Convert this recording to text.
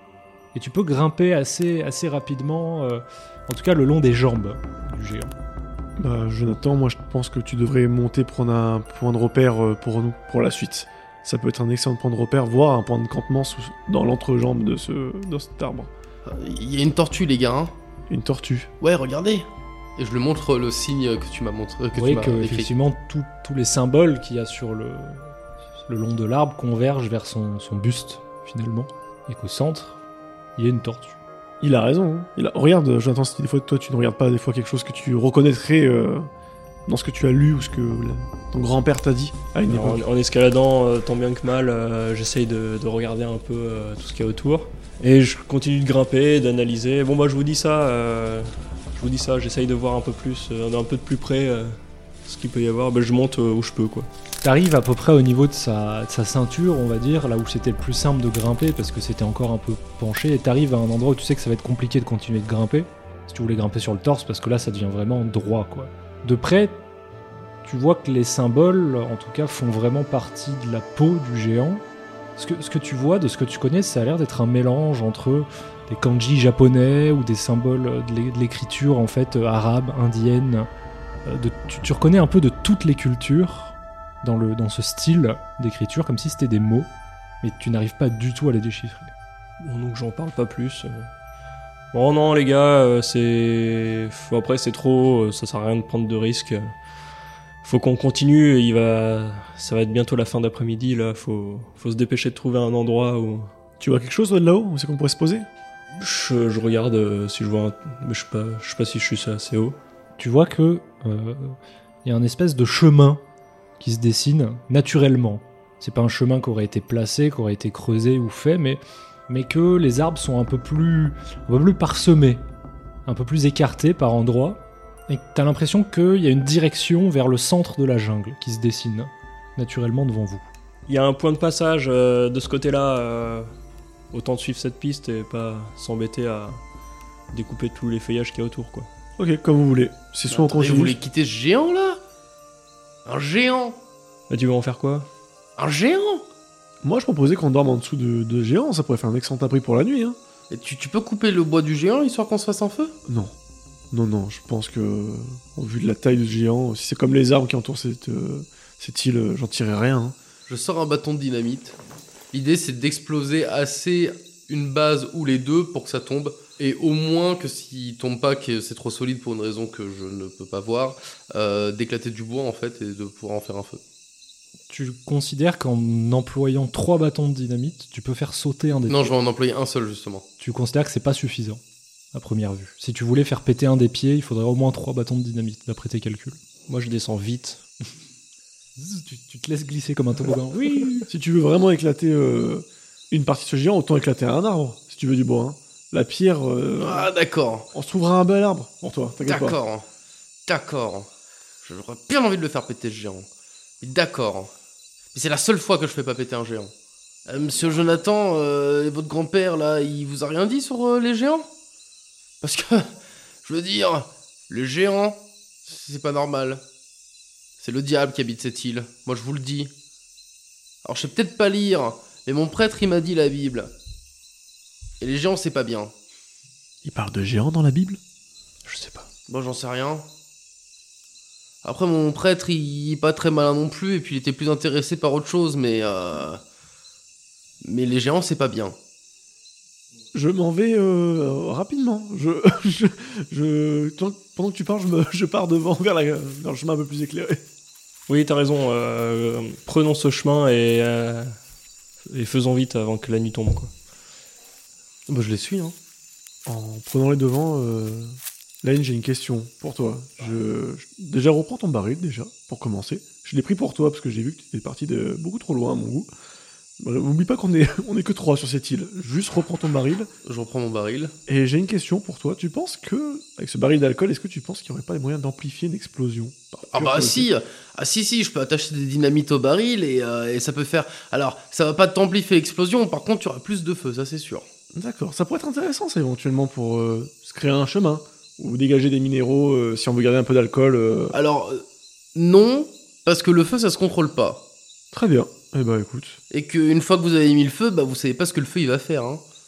Et tu peux grimper assez, assez rapidement, euh, en tout cas le long des jambes du géant. Bah, Jonathan, moi je pense que tu devrais monter prendre un point de repère euh, pour nous, pour la suite. Ça peut être un excellent point de repère, voire un point de campement sous- dans l'entrejambe de, ce, de cet arbre. Euh, Il y a une tortue, les gars, hein. Une tortue. Ouais, regardez. Et je lui montre le signe que tu m'as montré, que Vous voyez tu m'as que décrit. effectivement tout- tous les symboles qu'il y a sur le, le long de l'arbre convergent vers son, son buste finalement, et qu'au centre il y a une tortue. Il a raison. hein. Il a- Regarde, Jonathan, si des fois toi tu ne regardes pas des fois quelque chose que tu reconnaîtrais euh, dans ce que tu as lu ou ce que la- ton grand-père t'a dit à une Alors, époque. en, en escaladant euh, tant bien que mal, euh, j'essaye de, de regarder un peu euh, tout ce qu'il y a autour. Et je continue de grimper, d'analyser. Bon bah je vous dis ça, euh, je vous dis ça, j'essaye de voir un peu plus, euh, d'un peu de plus près euh, ce qu'il peut y avoir. Bah, je monte euh, où je peux quoi. T'arrives à peu près au niveau de sa, de sa ceinture, on va dire, là où c'était le plus simple de grimper parce que c'était encore un peu penché, et t'arrives à un endroit où tu sais que ça va être compliqué de continuer de grimper, si tu voulais grimper sur le torse, parce que là ça devient vraiment droit quoi. De près, tu vois que les symboles, en tout cas, font vraiment partie de la peau du géant. Ce que, ce que tu vois, de ce que tu connais, ça a l'air d'être un mélange entre des kanji japonais ou des symboles euh, de l'é- de l'écriture en fait euh, arabe, indienne. Euh, de- tu, tu reconnais un peu de toutes les cultures dans, le, dans ce style d'écriture, comme si c'était des mots, mais tu n'arrives pas du tout à les déchiffrer. Bon donc j'en parle pas plus. euh. Bon non les gars, euh, c'est faut- après c'est trop, euh, ça sert à rien de prendre de risques. Faut qu'on continue, il va, ça va être bientôt la fin d'après-midi là. Faut, faut se dépêcher de trouver un endroit où, Tu vois quelque chose toi, de là-haut où c'est qu'on pourrait se poser Je, je regarde euh, si je vois un... Mais je sais pas, je sais pas si je suis assez haut. Tu vois que euh, il y a un espèce de chemin qui se dessine naturellement. C'est pas un chemin qui aurait été placé, qui aurait été creusé ou fait, mais, mais que les arbres sont un peu plus, un peu plus parsemés, un peu plus écartés par endroits, et que t'as l'impression qu'il y a une direction vers le centre de la jungle qui se dessine naturellement devant vous. Il y a un point de passage euh, de ce côté-là. euh, autant suivre cette piste et pas s'embêter à découper tous les feuillages qu'il y a autour, quoi. Ok, comme vous voulez. C'est soit on Attendez, vous continue. voulez quitter ce géant là Un géant Bah, tu veux en faire quoi Un géant Moi je proposais qu'on dorme en dessous de, de géants, ça pourrait faire un excellent abri pour la nuit. Hein. Et tu, tu peux couper le bois du géant histoire qu'on se fasse un feu Non. Non, non, je pense que, au vu de la taille du géant, si c'est comme les arbres qui entourent cette, euh, cette île, euh, j'en tirerai rien. hein. Je sors un bâton de dynamite. L'idée c'est d'exploser assez une base ou les deux pour que ça tombe. Et au moins que s'il tombe pas, que c'est trop solide pour une raison que je ne peux pas voir, euh, d'éclater du bois en fait et de pouvoir en faire un feu. Tu considères qu'en employant trois bâtons de dynamite, tu peux faire sauter un des Non, je vais en employer un seul justement. tu considères que c'est pas suffisant à première vue. Si tu voulais faire péter un des pieds, il faudrait au moins trois bâtons de dynamite, d'après tes calculs. Moi, je descends vite. Zzz, Tu, tu te laisses glisser comme un toboggan. Oui Si tu veux vraiment éclater euh, une partie de ce géant, autant éclater un arbre, si tu veux du bois. hein. La pierre, euh, Ah d'accord, on se trouvera un bel arbre pour toi, t'inquiète pas. d'accord, d'accord. J'aurais bien envie de le faire péter ce géant. Mais D'accord. Mais c'est la seule fois que je fais pas péter un géant. Euh, Monsieur Jonathan, euh, votre grand-père là, il vous a rien dit sur euh, les géants Parce que, je veux dire, le géant, c'est pas normal. C'est le diable qui habite cette île. Moi, je vous le dis. Alors, je sais peut-être pas lire, mais mon prêtre, il m'a dit la Bible. Et les géants, c'est pas bien. Il parle de géant dans la Bible Je sais pas. Bon, j'en sais rien. Après, mon prêtre, il il est pas très malin non plus, et puis il était plus intéressé par autre chose, mais. euh, Mais les géants, c'est pas bien. Je m'en vais euh, rapidement. Je, je, je- tant- pendant que tu pars, je, me- je pars devant vers, la- vers le chemin un peu plus éclairé. Oui, t'as raison. euh, prenons ce chemin et, euh, et faisons vite avant que la nuit tombe, quoi. Bah, je les suis, hein. En prenant les devants, euh, Lane, j'ai une question pour toi. Je, je- déjà, reprends ton baril, déjà, pour commencer. Je l'ai pris pour toi, parce que j'ai vu que tu étais parti de beaucoup trop loin, à mon goût. Euh, Oublie pas qu'on est, on est que trois sur cette île. Juste reprends ton baril. Je reprends mon baril. Et j'ai une question pour toi. Tu penses que, avec ce baril d'alcool, est-ce que tu penses qu'il n'y aurait pas les moyens d'amplifier une explosion Par Ah bah curiosité. si, ah si si, je peux attacher des dynamites au baril et, euh, et ça peut faire. Alors, ça va pas t'amplifier l'explosion, par contre, tu auras plus de feu, ça c'est sûr. D'accord, ça pourrait être intéressant ça éventuellement pour euh, se créer un chemin ou dégager des minéraux euh, si on veut garder un peu d'alcool. euh. Alors euh, non, parce que le feu ça se contrôle pas Très bien. Eh ben écoute, et qu'une fois que vous avez mis le feu, bah vous savez pas ce que le feu il va faire. Hein.